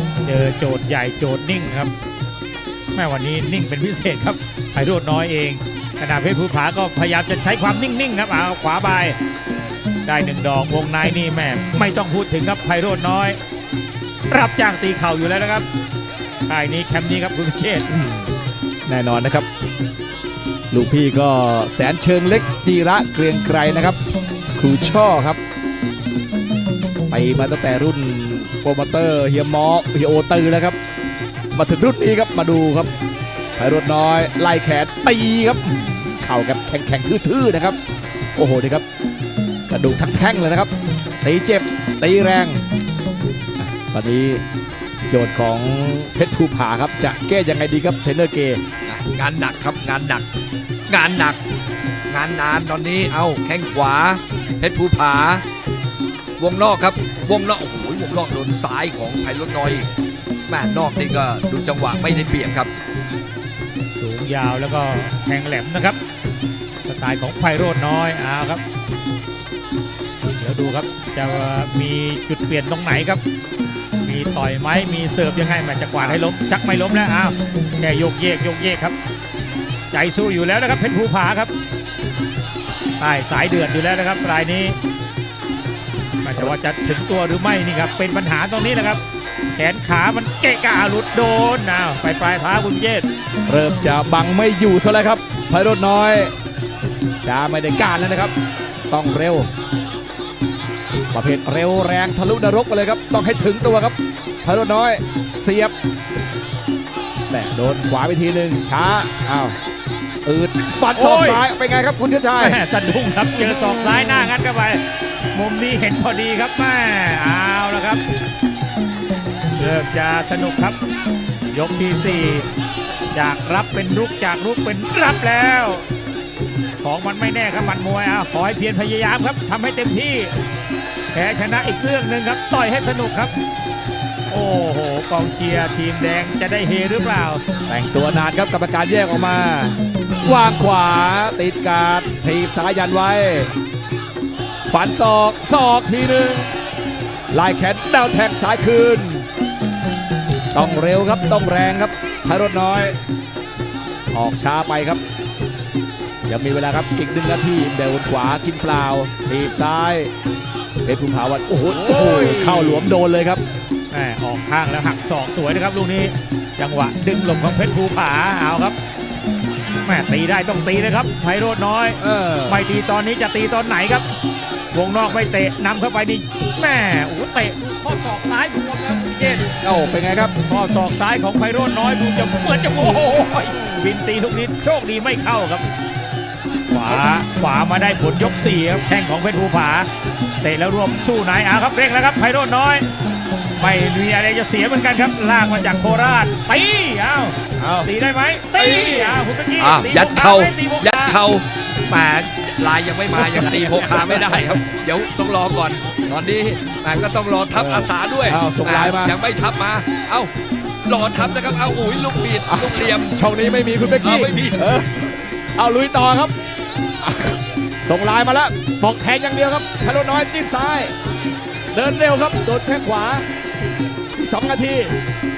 เจอโจทย์ใหญ่โจทย์นิ่งครับ แม่วันนี้นิ่งเป็นพิเศษครับไพโรดน้อยเองขณะเพชรภูผาก็พยายามจะใช้ความนิ่งๆครับเอาขวาบายได้หนึ่งดอกวงในนี่แม่ไม่ต้องพูดถึงครับไพโรดน้อย รับจ้างตีเข่าอยู่แล้วนะครับค่ายนี้แคมป์นี้ครับคุณพิเชษแน่นอนนะครับ ลูกพี่ก็แสนเชิงเล็กจีระเกรียงไกรนะครับครูช่อครับ มาตั้งแต่รุ่นโปรโมเตอร์เฮียมอเฮียโอตือแล้วครับ มาถึงรุ่นนี้ครับมาดูครับไพโรดน้อยไล่แขนตีครับ เข่ากับแข็งแข็งทื่อๆนะครับ โอ้โหนี่ครับกระดูกทั้งแท่งเลยนะครับตีเจ็บตีแรง ตอนนี้โจทย์ของเพชรภูผาครับ จะแก้ยังไงดีครับเทรนเนอร์เกงานหนักครับงานหนัก งานหนัก งานนานตอนนี้เอาแข้งขวา เพชรภูผา วงนอกครับ วงนอกโอ้โหวงนอกโดนซ้ายของไพรถน้อยอีกแม่นอกนี่ก็ดูจังหวะไม่ได้เปรียบครับ สูงยาวแล้วก็แทงแหลมนะครับสไตล์ของไพโรดน้อยเอาครับ เดี๋ยวดูครับจะมีจุดเปลี่ยนตรงไหนครับ มีต่อยไหมมีเสิร์ฟยังไงแมาจะกวาดให้ล้มชักไม่ล้มแล้วอ้าวแค่โยกเยกโยกเยกครับ ใจสู้อยู่แล้วนะครับเพชรภูผาครับใต้สายเดือดอยู่แล้วนะครับรายนี้ แม้แต่ว่าจะถึงตัวหรือไม่นี่ครับ เป็นปัญหาตรงนี้แหละครับ แขนขามันเกะกะหลุดโดนอ้าวไปปลายเท้าคุณเยศเริ่มจะบังไม่อยู่เท่าไรครับไพโรดน้อย ช้าไม่ได้การแล้วนะครับ ต้องเร็ว ประเภทเร็วแรงทะลุนรกไปเลยครับ ต้องให้ถึงตัวครับไพโรดน้อย เสียบแต่โดนขวาไปทีหนึ่งช้าอ้าว อืดฟันศอกโอ้ย ซ้ายเป็นไงครับคุณเชิดชัยแม่สะดุ้งครับเจอศอกซ้ายหน้างัดเข้าไป มุมนี้เห็นพอดีครับแม่เอาแล้วครับ เริ่มจะสนุกครับ ยกที่4จากรับเป็นรุกจากรุกเป็นรับแล้ว ของมันไม่แน่ครับมันมวยอะขอให้เพียรพยายามครับทำให้เต็มที่แพ้ชนะอีกเรื่องหนึ่งครับ ต่อยให้สนุกครับ โอ้โหกองเชียร์ทีมแดงจะได้เฮหรือเปล่า แต่งตัวนานครับกรรมการแยกออกมาวางขวาติดการดถีบซ้ายยันไว้ ฝันศอกศอกทีหนึ่งลายแขนดาวแทงซ้ายคืน ต้องเร็วครับต้องแรงครับไพรถน้อย ออกช้าไปครับยังมีเวลาครับอีกหนึ่งนาทีเดินขวากินเปล่าถีบซ้ายเพชรภูมิภาวันโอ้โหเข้าหลวมโดนเลยครับ ม่ออกข้างแล้วหักศอกสวยนะครับลูกนี้ จังหวะดึงหลบของเพชรภูผาเอาครับแม่ตีได้ต้องตีเลยครับไพโรดน้อยเออไม่ตีตอนนี้จะตีตอนไหนครับ วงนอกไม่เตะนำเข้าไปนี่แม่โอ้โหเตะข้อศอกซ้ายบวมครับเย็นโอ้เป็นไงครับข้อศอกซ้ายของไพโรดน้อยดูจะเหมือนจะโอ้โหบินตีทุกนิดโชคดีไม่เข้าครับ ขวาขวามาได้ผลยกสี่ครับแข้งของเพชรภูผา เตะแล้วรวมสู้ไหนเอาครับเร่งแล้วครับไพโรดน้อย ไม่มีอะไรจะเสียเหมือนกันครับ ลากมาจากโคราชตีเอาเอาตีได้ไหมตีเอาคุณเมื่อกี้อะตียัดเข่าโบกไม่ตีโบกยัดเข่าแหมลายยังไม่มายังตีโพคาไม่ได้ครับ เดี๋ยวต้องรอก่อน ตอนนี้แหมก็ต้องรอทัพอาสาด้วยอ้าวส่งไลน์มา แหยังไม่ทัพมา เอ้ารอทัพนะครับเอาอุ้ยลูกบีดลูกเชียม ช่องนี้ไม่มีคุณเบกกี้ เอาไม่มี เออ เอาลุยต่อครับ ส่งลน์มาแล้วบอกแทงอย่างเดียวครับพะโลน้อยจิ้มซ้าย เดินเร็วครับ โดนแข้งขวาอีกสองนาที